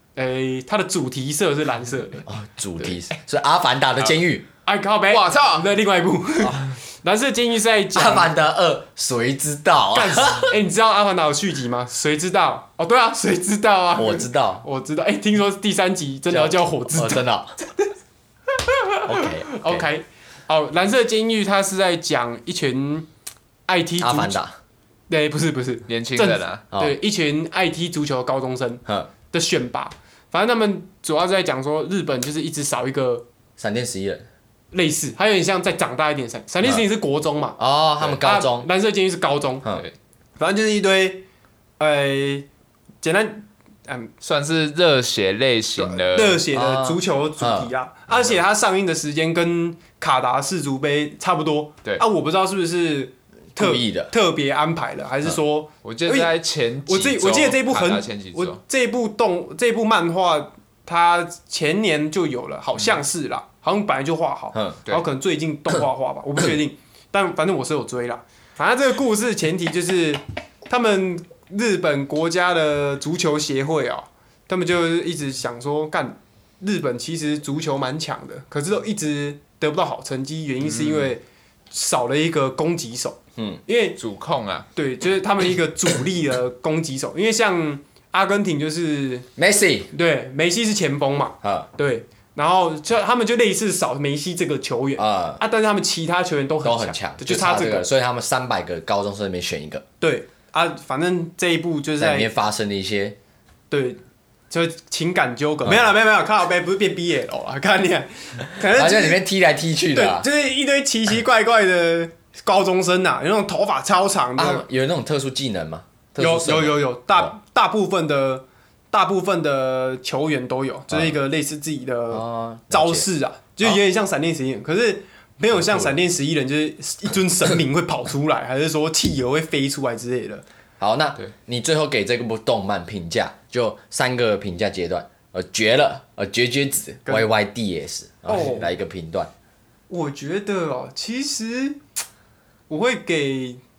诶、它的主题色是蓝色 的。哦，主题是是《阿凡达》的监狱，哎、靠北！我操，那另外一部《 蓝色监狱》是在《啊阿讲。凡达二》，谁知道干啊？死！ 哎、你知道《阿凡达》有续集吗？谁知道？哦，对啊，谁知道啊？我知道， 我知道。哎、听说第三集真的要叫火之哦真的 哦。OK OK，哦，蓝色监狱它是在讲一群 IT 阿族凡达，对、不是不是年轻人啊，哦对，一群 IT 足球高中生哼，的选拔，反正他们主要是在讲说日本就是一直少一个闪电十一人类似，还有点像再长大一点闪闪电十一是国中嘛，哦，他们高啊中，蓝色监狱是高中，哼对，反正就是嗯一堆，呃，简单嗯算是热血类型的，热血的啊足球主题啊，而且它上映的时间跟卡达世足杯差不多，对啊，我不知道是不是特故意的特别安排的，还是说。我记得在前几周，我记我记得这部卡达很前几，周我，这部动这部漫画，它前年就有了，好像是啦，好像本来就画好，嗯嗯对然后可能最近动画 化吧，我不确定，但反正我是有追啦。反正这个故事前提就是他们日本国家的足球协会哦、他们就一直想说，干日本其实足球蛮强的，可是都一直得不到好成绩，原因是因嗯为少了一个攻击手，嗯，因为主控啊，对，就是他们一个主力的攻击手，因为像阿根廷就是，Messi，对梅西是前锋嘛，啊对，然后就他们就类似少梅西这个球员啊，啊，但是他们其他球员都很都很强，就就差差这这个个，所以他们三百个高中生里面选一个，对啊，反正这一步就是在里在面发生的一些对。就情感纠啊葛，没有了，没有没有，靠背不是变 BL 了，看你，啊 可能然后就在是里面踢来踢去的对，啊，就是一堆奇奇怪怪的高中生呐、有那种头发超长的，啊，他们有那种特殊技能吗？特有殊射有门有有，大哦大部分的大部分的球员都有，就是一个类似自己的哦，招了解哦式啊，就有点像闪电十一人，可是没有像闪电十一人，就是一尊神明会跑出 来，还是说汽油会飞出来之类的。好，那对你最后给这部动漫评价，就三个评价阶段，呃，绝了，呃，绝绝子跟，Y Y D S，呃哦来一个评断，我觉得哦，其实我会给